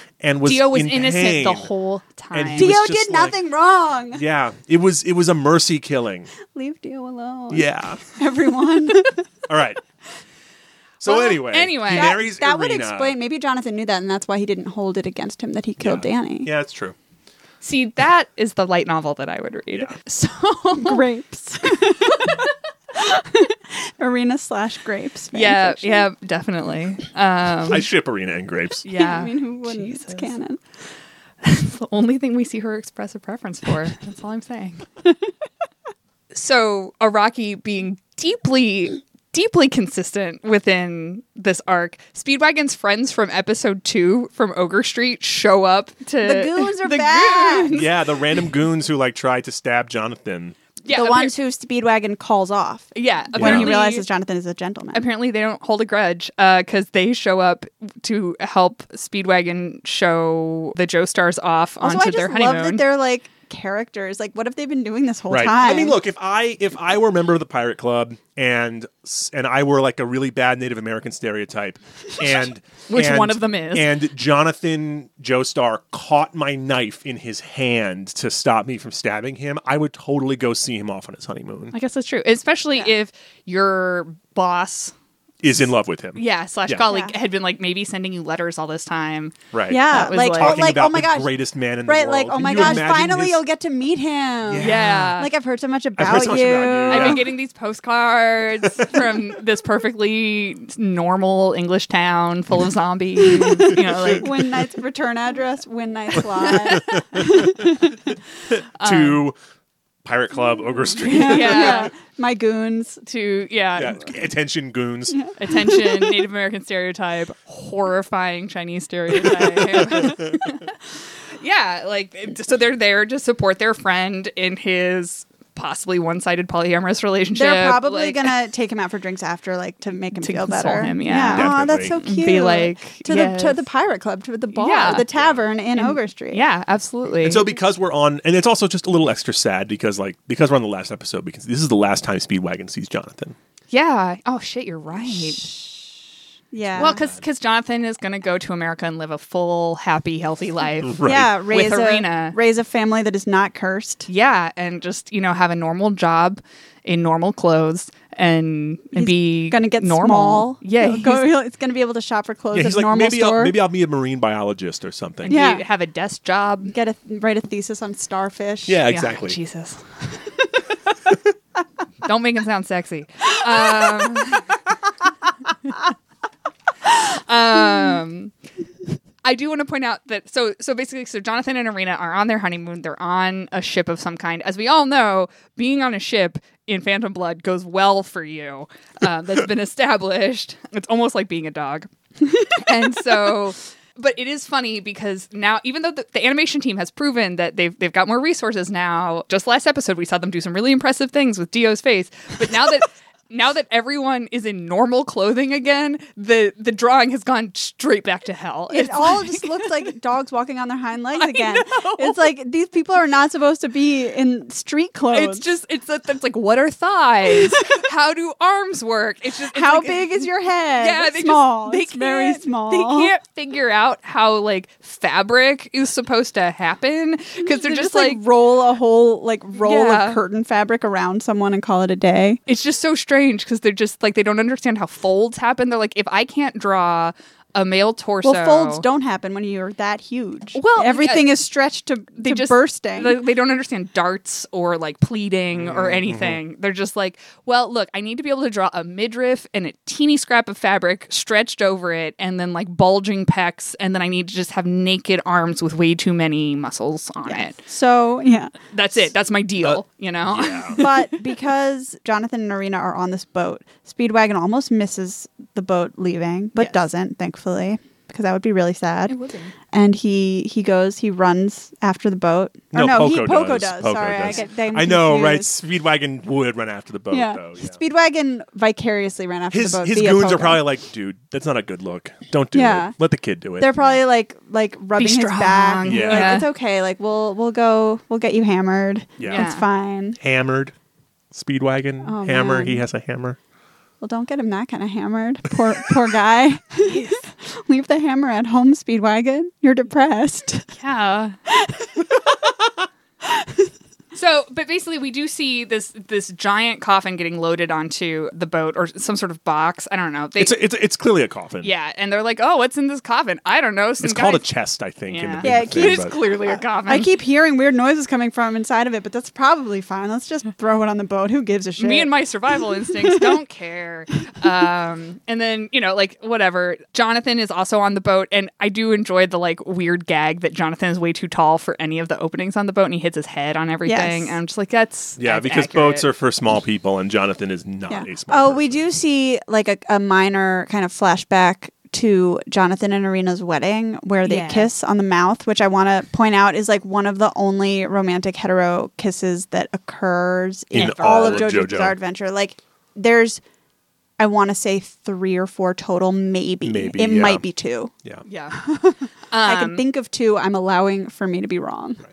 and was Dio was in innocent the pain. whole time. he Dio was did just like- nothing wrong. Yeah, it was it was a mercy killing. Leave Dio alone. Yeah. everyone. All right. So Well, anyway, anyway. he That- marries that would Irina. explain. Maybe Jonathan knew that, and that's why he didn't hold it against him that he killed Danny. Yeah, that's true. See, that is the light novel that I would read. Yeah. So Grapes. Arena slash grapes. fan yeah, fiction. yeah, definitely. Um, I ship Arena and grapes. yeah, I mean, who wouldn't? Jesus. It's canon. It's the only thing we see her express a preference for. That's all I'm saying. so Araki being deeply, deeply consistent within this arc. Speedwagon's friends from episode two from Ogre Street show up to The goons are back. goons. Yeah, the random goons who like tried to stab Jonathan. Yeah, the appar- ones who Speedwagon calls off Yeah, when apparently- he realizes Jonathan is a gentleman. apparently they don't hold a grudge because they show up to help Speedwagon show the Joestars off also, onto I just their love honeymoon. that they're like characters. Like, what have they been doing this whole Right. time? I mean, look, if I if I were a member of the pirate club and s- and I were like a really bad Native American stereotype, and Which and- one of them is. and Jonathan Joestar caught my knife in his hand to stop me from stabbing him, I would totally go see him off on his honeymoon. I guess that's true, especially if your boss, Is in love with him, yeah, slash Yeah. colleague Yeah. had been like maybe sending you letters all this time. right? That yeah, was like, like- talking oh, like, about oh my the gosh, greatest man in right? the world. Like, oh Can my you gosh, imagine finally his- you'll get to meet him. Yeah. Like I've heard so much heard about so much about you. you. I've Yeah. been getting these postcards from this perfectly normal English town full of zombies. you know, like Win Knight's return address, Win Knight's lie. uh, to Pirate Club Ogre Street. yeah. Yeah. My goons. to yeah, Yeah. Attention, goons. attention Native American stereotype, horrifying Chinese stereotype. yeah, like so they're there to support their friend in his possibly one-sided polyamorous relationship. They're probably like- gonna take him out for drinks after, like to make him To feel console better. him, yeah. Aw, that's so Definitely. cute. Be like, to the to yes. the pirate club, to the bar, Yeah. the tavern in Ogre Street. Yeah, absolutely. And so because we're on, and it's also just a little extra sad because like because we're on the last episode because this is the last time Speedwagon sees Jonathan. yeah. Oh shit, you're right. yeah. Well, because Jonathan is going to go to America and live a full, happy, healthy life. Right. yeah, With raise a Arena. raise a family that is not cursed. Yeah, and just you know have a normal job in normal clothes and and be Gonna get normal. small. Yeah, He'll he's- go- he'll- it's gonna be able to shop for clothes Yeah, at he's a like Oh, normal maybe store. I'll, maybe I'll be a marine biologist or something. and Yeah, Yeah. you have a desk job. Get a write a thesis on starfish. exactly. Yeah, Jesus. Don't make him sound sexy. Um, um, I do want to point out that so so basically so Jonathan and Arena are on their honeymoon. They're on a ship of some kind. As we all know, being on a ship in Phantom Blood goes well for you. Uh, that's been established. It's almost like being a dog and so but it is funny because now even though the, the animation team has proven that they've they've got more resources now just last episode we saw them do some really impressive things with dio's face but now that now that everyone is in normal clothing again the the drawing has gone straight back to hell It It's all just looks like dogs walking on their hind legs again. It's like these people are not supposed to be in street clothes. it's just it's, it's like what are thighs how do arms work it's just it's how like- big is your head? yeah, they small. Just, they it's very can't- small. They can't figure out how like fabric is supposed to happen because They they're just, like roll a whole like roll Yeah. of curtain fabric around someone and call it a day. it's just so strange because they're just like they don't understand how folds happen. They're like, if I can't draw a male torso, Well, folds don't happen when you're that huge. Well, everything is stretched to, They to just bursting. They, they don't understand darts or like pleating or Mm-hmm. anything. They're just like, well, look, I need to be able to draw a midriff and a teeny scrap of fabric stretched over it, and then like bulging pecs, and then I need to just have naked arms with way too many muscles on it. so yeah, That's it. That's my deal. you know. but because Jonathan and Arena are on this boat, Speedwagon almost misses the boat leaving, but Yes. doesn't, thankfully, because that would be really sad. And he he goes, he runs after the boat. Or No, no, he Poco Poco does. does. Poco Sorry, does. I get them I know, right? confused. Speedwagon would run after the boat Yeah. though. yeah. Speedwagon vicariously ran after His the boat. his via goons Poco. are probably like, dude, that's not a good look. Don't do Yeah. it. Let the kid do it. they're probably like like rubbing his strong. back. Yeah. Like, Yeah. it's okay. Like we'll we'll go we'll get you hammered. Yeah. It's fine. hammered. Speedwagon Oh, hammer. man. He has a hammer. Well, don't get him that kind of hammered. Poor poor guy. Leave the hammer at home, Speedwagon. You're depressed. Yeah. so, but basically, we do see this this giant coffin getting loaded onto the boat or some sort of box. I don't know. They, It's a, it's a- it's clearly a coffin. yeah, and they're like, "Oh, what's in this coffin? I don't know." Some It's called a guy- chest, I think. In Yeah. the Yeah, big it thing, It is but- clearly a coffin. I keep hearing weird noises coming from inside of it, but that's probably fine. Let's just throw it on the boat. Who gives a shit? me and my survival instincts don't care. Um, and then you know, like whatever. Jonathan is also on the boat, and I do enjoy the like weird gag that Jonathan is way too tall for any of the openings on the boat, and he hits his head on everything. thing. And I'm just like, that's Yeah, that's because accurate. boats are for small people, and Jonathan is not Yeah. a small. Oh, we do see like a, a minor kind of flashback to Jonathan and Arena's wedding where they Yeah. kiss on the mouth, which I want to point out is like one of the only romantic hetero kisses that occurs in, In all all of of JoJo's JoJo. Bizarre Adventure. Like there's I want to say 3 or 4 total maybe. Maybe, it yeah. might be 2. Yeah. yeah. I can think of 2. I'm allowing for me to be wrong.